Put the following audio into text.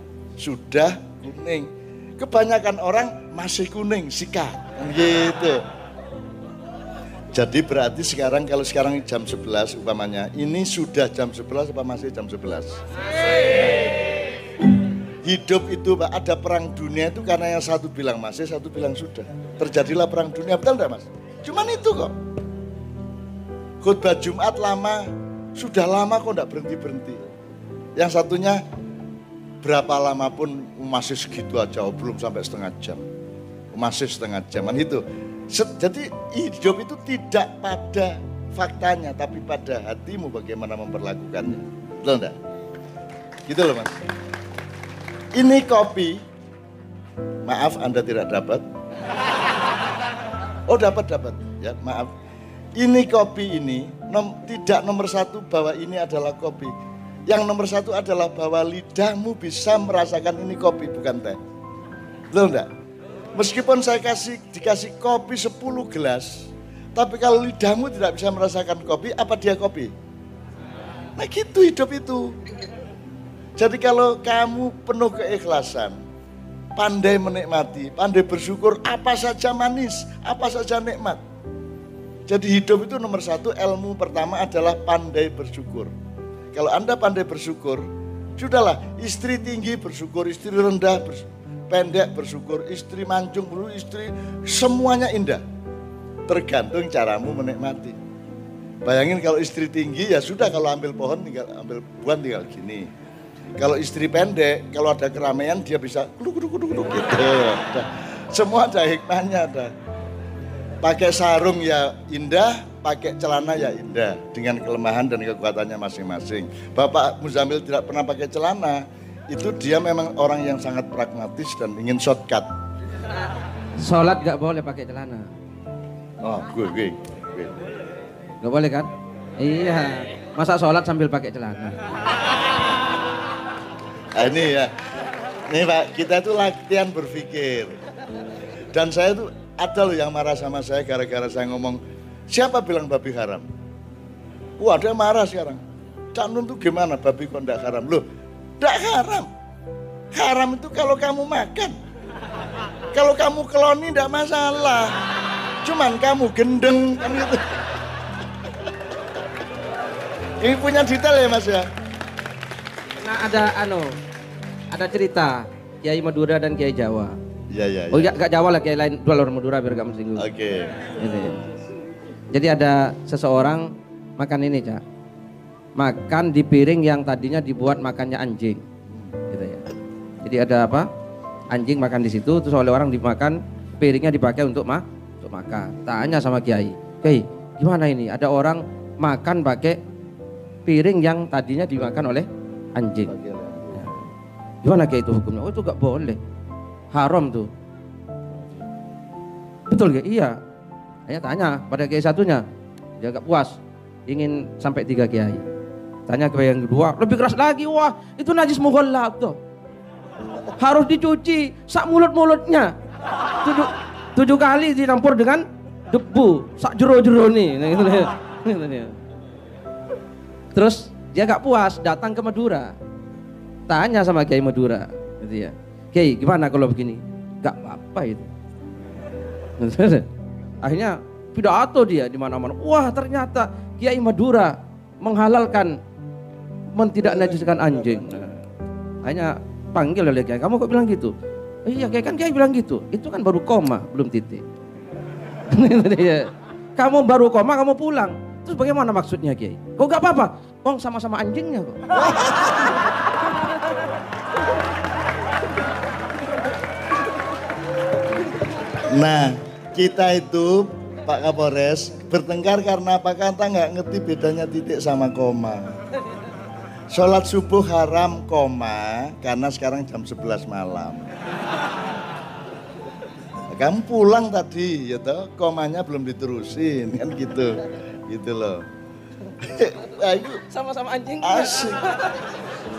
sudah kuning. Kebanyakan orang masih kuning, sikat. Gitu. Jadi berarti sekarang kalau sekarang jam 11 umpamanya, ini sudah jam 11 apa masih jam 11? Hidup itu Pak, ada perang dunia itu karena yang satu bilang masih, satu bilang sudah. Terjadilah perang dunia, betul enggak Mas? Cuman itu kok. Khutbah Jumat lama, sudah lama kok enggak berhenti-berhenti. Yang satunya berapa lama pun masih segitu aja, oh, belum sampai setengah jam. Masih setengah jaman itu. Jadi hidup itu tidak pada faktanya, tapi pada hatimu bagaimana memperlakukannya. Betul enggak? Gitu loh mas. Ini kopi, maaf Anda tidak dapat. Oh dapat dapat, ya maaf. Ini kopi ini nom- tidak nomor satu bahwa ini adalah kopi. Yang nomor satu adalah bahwa lidahmu bisa merasakan ini kopi bukan teh. Betul enggak? Meskipun saya kasih dikasih kopi 10 gelas, tapi kalau lidahmu tidak bisa merasakan kopi, apa dia kopi? Nah gitu hidup itu. Jadi kalau kamu penuh keikhlasan, pandai menikmati, pandai bersyukur, apa saja manis, apa saja nikmat. Jadi hidup itu nomor satu, ilmu pertama adalah pandai bersyukur. Kalau Anda pandai bersyukur, sudahlah istri tinggi bersyukur, istri rendah bersyukur, pendek bersyukur, istri mancung, dulu istri semuanya indah. Tergantung caramu menikmati. Bayangin kalau istri tinggi ya sudah kalau ambil pohon tinggal ambil buah tinggal gini. Kalau istri pendek, kalau ada keramaian dia bisa kuluk kuluk kuluk kuluk gitu. Semua ada hikmahnya ada. Pakai sarung ya indah, pakai celana ya indah dengan kelemahan dan kekuatannya masing-masing. Bapak Muzamil tidak pernah pakai celana, itu dia memang orang yang sangat pragmatis dan ingin shortcut. Sholat gak boleh pakai celana. Oh, gue, gue, gue. Gak boleh kan? Iya. Masa sholat sambil pakai celana? Nah, ini ya, ini Pak, kita itu latihan berpikir. Dan saya tuh ada loh yang marah sama saya gara-gara saya ngomong, siapa bilang babi haram? Wah, ada yang marah sekarang. Cak Nun tuh gimana babi kok enggak haram? Loh, enggak haram. Haram itu kalau kamu makan. Kalau kamu keloni enggak masalah. Cuman kamu gendeng kan gitu. Ini punya detail ya Mas ya? Nah ada anu, ada cerita Kiai Madura dan Kiai Jawa. Iya, iya, Oh ya, gak Jawa lah Kiai lain, dua orang Madura biar gak mersinggung. Oke. Gitu ya. Jadi ada seseorang makan ini cak, makan di piring yang tadinya dibuat makannya anjing, gitu ya. Jadi ada apa? Anjing makan di situ, terus oleh orang dimakan, piringnya dipakai untuk ma untuk makan. Tanya sama Kiai, Kiai, gimana ini? Ada orang makan pakai piring yang tadinya dimakan oleh anjing. Gimana kayak itu hukumnya? Oh itu gak boleh. Haram tuh. Betul gak? Iya. Saya tanya pada kiai satunya. Dia gak puas. Ingin sampai tiga kiai. Tanya ke yang kedua. Lebih keras lagi. Wah itu najis mughallab tuh. Harus dicuci. Sak mulut-mulutnya. Tujuh, tujuh kali dicampur dengan debu. Sak jero-jero nih. Nah, gitu. Gitu. Terus dia gak puas. Datang ke Madura tanya sama Kiai Madura gitu ya. Kiai gimana kalau begini? Gak apa-apa itu. Akhirnya pidato dia di mana-mana. Wah ternyata Kiai Madura menghalalkan mentidak najiskan anjing. Hanya panggil oleh Kiai, kamu kok bilang gitu? Iya Kiai kan Kiai bilang gitu. Itu kan baru koma, belum titik. Kamu baru koma, kamu pulang. Terus bagaimana maksudnya Kiai? Kok gak apa-apa? Oh sama-sama anjingnya kok. Nah, kita itu Pak Kapolres bertengkar karena apa kata nggak ngerti bedanya titik sama koma. Sholat subuh haram koma karena sekarang jam 11 malam. Kamu pulang tadi, ya toh, komanya belum diterusin kan gitu, gitu loh. Wah, itu Sama-sama anjing. asik.